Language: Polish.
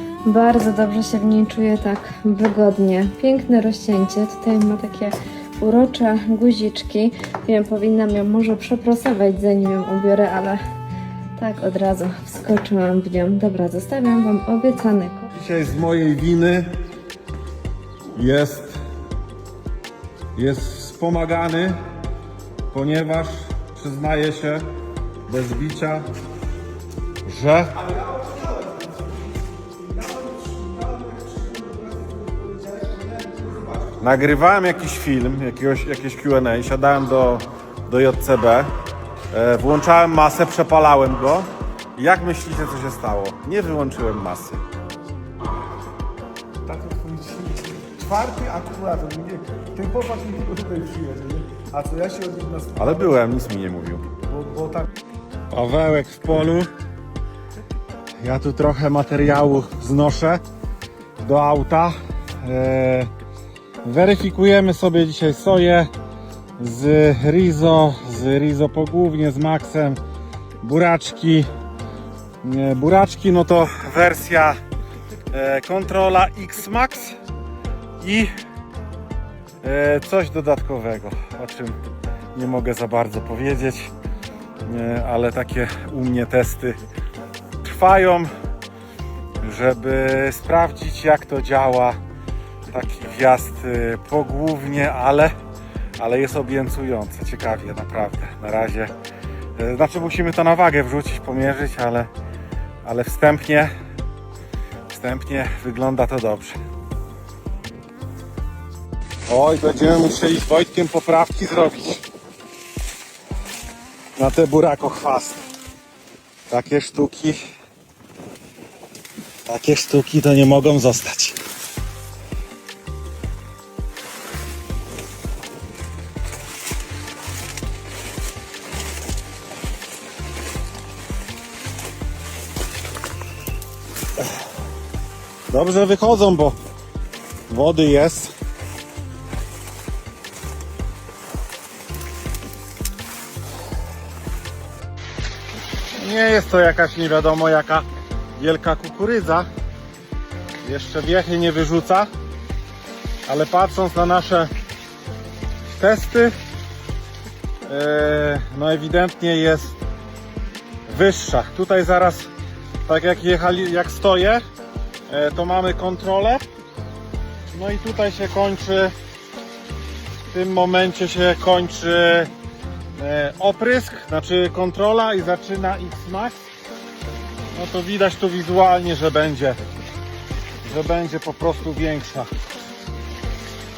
Bardzo dobrze się w niej czuję tak wygodnie. Piękne rozcięcie. Tutaj ma takie urocze guziczki. Wiem, powinnam ją może przeprasować zanim ją ubiorę, ale tak od razu wskoczyłam w nią. Dobra, zostawiam Wam obiecany. Dzisiaj z mojej winy jest, jest wspomagany, ponieważ przyznaję się bez bicia, że nagrywałem jakiś film, jakiegoś, jakieś Q&A, siadałem do, do JCB, e, włączałem masę, przepalałem go. Jak myślicie, co się stało? Nie wyłączyłem masy. Czwarty ten chłopak mi tylko tutaj przyjedzie, nie? A co ja się od nas... Ale byłem, nic mi nie mówił. Bo, bo tak... Pawełek w polu. Ja tu trochę materiału znoszę do auta. Eee, weryfikujemy sobie dzisiaj soję z Rizo, z Rizo pogłównie, z Maxem, buraczki. E, buraczki no to wersja e, Controla X Max i e, coś dodatkowego, o czym nie mogę za bardzo powiedzieć. Nie, ale takie u mnie testy trwają, żeby sprawdzić jak to działa taki wjazd y, pogłównie, ale, ale jest obiecujące, ciekawie naprawdę. Na razie, znaczy musimy to na wagę wrzucić, pomierzyć, ale, ale wstępnie, wstępnie wygląda to dobrze. Oj, będziemy musieli z Wojtkiem poprawki zrobić na te burakochwasty. Takie sztuki, takie sztuki to nie mogą zostać. Dobrze wychodzą, bo wody jest. Jest to jakaś nie wiadomo jaka wielka kukurydza, Jeszcze wiechy nie wyrzuca, ale patrząc na nasze testy, e, no ewidentnie jest wyższa. Tutaj zaraz, tak jak jechali, jak stoję, e, to mamy kontrolę. No i tutaj się kończy, w tym momencie się kończy oprysk, znaczy kontrola i zaczyna X-Max. No to widać tu wizualnie, że będzie, że będzie po prostu większa.